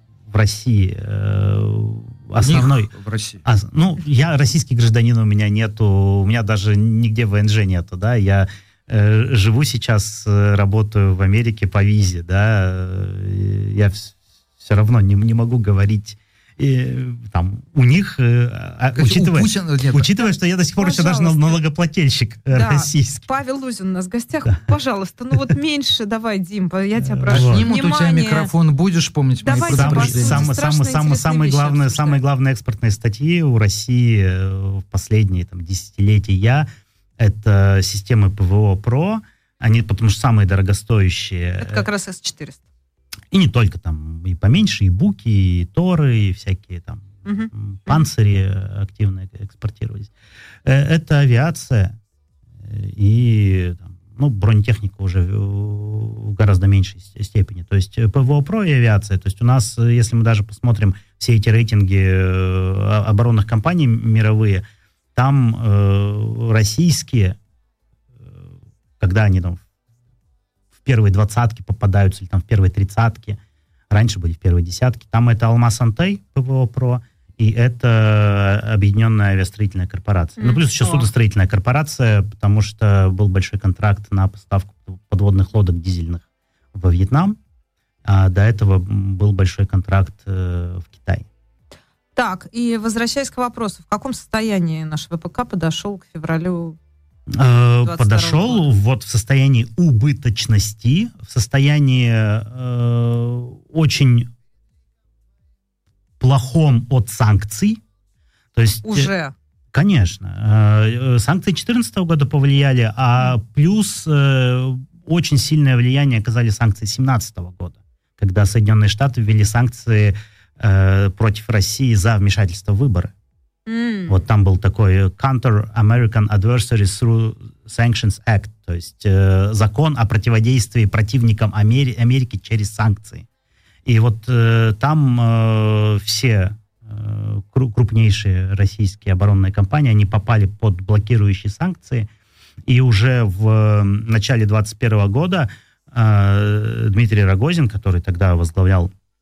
в России э, основной... В России. А, ну, я российский гражданин, у меня нету, у меня даже нигде ВНЖ нету, да, я э, живу сейчас, э, работаю в Америке по визе, да, э, я все равно не, не могу говорить, э, там, у них, э, а, Кстати, у учитывая, Путина- нет, учитывая, что я до сих пор еще даже налогоплательщик э, Да. российский. Павел Лузин у нас в гостях. Пожалуйста, ну вот меньше давай, Дим, я тебя прошу. вот. Снимут у тебя микрофон, будешь помнить мои Давайте Самые, послушаем. предупреждения. самые, Страшно самые, главные, самые главные экспортные статьи у России в последние там, десятилетия это системы ПВО ПРО, они потому что самые дорогостоящие. Это как раз С-400. И не только там, и поменьше, и буки, и торы, и всякие там м, панцири э, активно экспортировались. Э, Это авиация э, и ну, бронетехника уже в гораздо меньшей степени. То есть ПВО ПРО и авиация. То есть у нас, если мы даже посмотрим все эти рейтинги оборонных компаний мировые, там э, российские, когда они там в первые двадцатки попадаются, или там в первые тридцатки, раньше были в первой десятке, там это Алмаз Антей, ПВО ПРО, и это Объединенная авиастроительная корпорация. Ну, М, плюс еще судостроительная корпорация, потому что был большой контракт на поставку подводных лодок дизельных во Вьетнам, а до этого был большой контракт э, в Китай. Так, и возвращаясь к вопросу, в каком состоянии наш ВПК подошел к февралю 22 подошел года. вот в состоянии убыточности, в состоянии э, очень плохом от санкций. То есть, э, уже? Конечно. Э, э, Санкции 2014 года повлияли, а плюс э, очень сильное влияние оказали санкции 2017 года, когда Соединенные Штаты ввели санкции э, против России за вмешательство в выборы. М. Вот там был такой Counter American Adversaries Through Sanctions Act, то есть э, закон о противодействии противникам Амери- Америки через санкции. И вот э, там э, все э, кру- крупнейшие российские оборонные компании, они попали под блокирующие санкции. И уже в э, начале 2021 года э, Дмитрий Рогозин, который тогда возглавлял э,